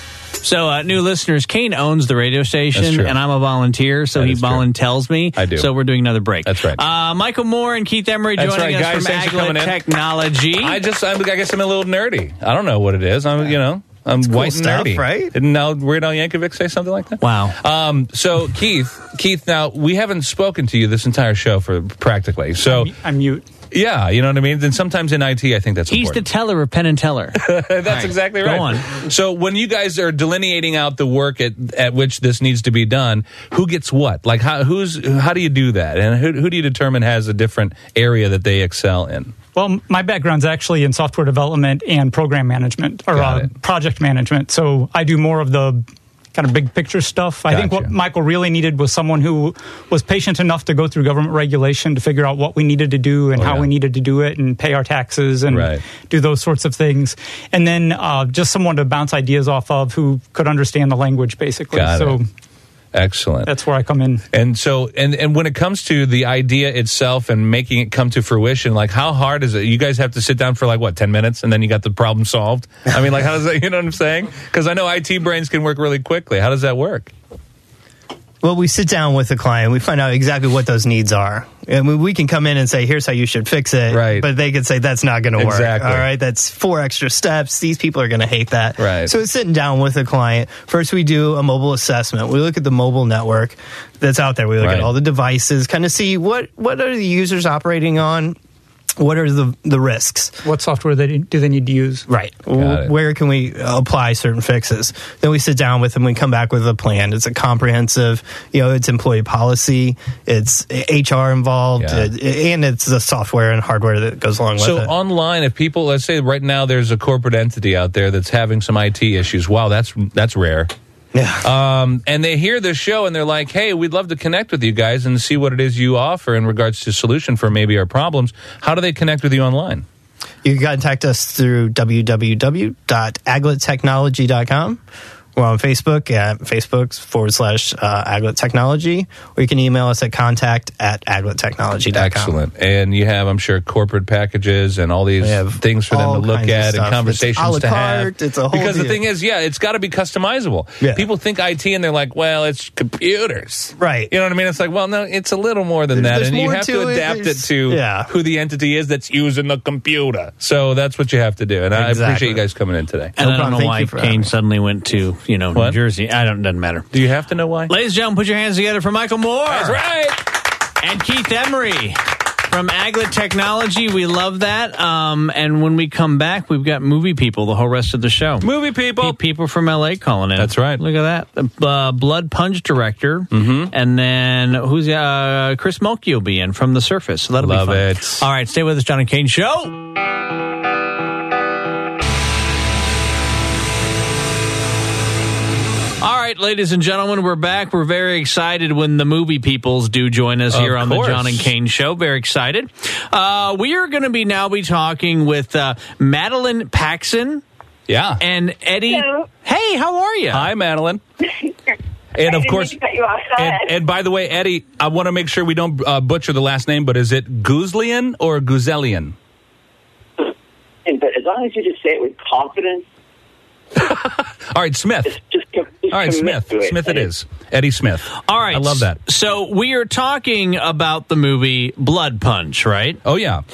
So, uh, new listeners, Kane owns the radio That's station, true. and I'm a volunteer, so That he is true. volunteers me. I do. So we're doing another break. That's right. Uh, Michael Moore and Keith Emery That's joining right, us guys. from Thanks for coming Aglet in. Technology. I just, I'm, I guess I'm a little nerdy. I don't know what it is. I'm, you know, I'm cool white and stuff, nerdy, right? Didn't now Weird Al Yankovic say something like that? Wow. Um, so Keith, Keith, now we haven't spoken to you this entire show for practically. So I'm mute. yeah, you know what I mean. And sometimes in IT, I think that's He's the important. teller of Penn and Teller. That's exactly go right. on. So when you guys are delineating out the work at, at which this needs to be done, who gets what? Like how who's how do you do that? And who who do you determine has a different area that they excel in? Well, m- my background's actually in software development and program management or Got uh, it. project management. So I do more of the kind of big picture stuff. I think Gotcha. what Michael really needed was someone who was patient enough to go through government regulation to figure out what we needed to do and Oh, how yeah. we needed to do it and pay our taxes and Right. do those sorts of things. And then uh, just someone to bounce ideas off of who could understand the language basically. Got so it. Excellent. that's where I come in. And so, and, and when it comes to the idea itself and making it come to fruition, like how hard is it? You guys have to sit down for like what, 10 minutes and then you got the problem solved? I mean, like, how does that, you know what I'm saying? Because I know IT brains can work really quickly. How does that work? Well, we sit down with the client, we find out exactly what those needs are. And we, we can come in and say, here's how you should fix it. Right. But they could say, that's not going to work. Exactly. All right. That's four extra steps. These people are going to hate that. Right. So it's sitting down with the client. First, we do a mobile assessment. We look at the mobile network that's out there. We look Right. at all the devices, kind of see what, what are the users operating on? What are the, the risks? What software they, do they need to use? Right. Got it. Where can we apply certain fixes? Then we sit down with them. We come back with a plan. It's a comprehensive, you know, it's employee policy, it's HR involved, Yeah. it- and it's the software and hardware that goes along So with it. online, if people, let's say right now, there's a corporate entity out there that's having some IT issues. Wow, that's that's rare. yeah. Um, and they hear this show and they're like, "Hey, we'd love to connect with you guys and see what it is you offer in regards to solution for maybe our problems." How do they connect with you online? you can contact us through www.aglettechnology.com. We're on Facebook at Facebook forward slash uh, Aglet Technology, or you can email us at contact at aglettechnology.com. Excellent. And you have, I'm sure, corporate packages and all these We have things for them all to look kinds of at and stuff. It's a la conversations to have. carte, it's a whole because the deal. thing is, yeah, it's got to be customizable. Yeah. People think IT and they're like, well, it's computers. Right. You know what I mean? It's like, well, no, it's a little more than There's- that. there's and you more have to to it. adapt it There's- to Yeah. who the entity is that's using the computer. So that's what you have to do. And I appreciate Exactly. you guys coming in today. And No I don't problem. know Thank why you for having Kane me. suddenly went to, you know, What? New Jersey. I don't, doesn't matter. Do you have to know why? Ladies and gentlemen, put your hands together for Michael Moore. That's right. and Keith Emery from Aglet Technology. We love that. Um, and when we come back, we've got movie people the whole rest of the show. Movie people. Pe- people from LA calling in. That's right. Mm-hmm. Look at that. The, Uh, Blood Punch director, and then who's uh, Chris Mulkey will be in from The Surface. So that'll Love be fun. it. All right, stay with us, John and Kane Show. All right, ladies and gentlemen, we're back. We're very excited when the movie peoples do join us Of here on course. the John and Kane Show. Very excited. Uh, we are going to be now be talking with uh, Madeline Paxson Yeah. and Eddie. Hello. Hey, how are you? Hi, Madeline. And I of didn't course, mean to cut you off. Go And, ahead. and by the way, Eddie, I want to make sure we don't uh, butcher the last name, but is it Guzlian or Guzelian? And- But as long as you just say it with confidence, All right, Smith. just, com- just All right, commit Smith. to it. Smith it And is. Eddie Smith. All right. I love that. So we are talking about the movie Blood Punch, right? Oh, yeah.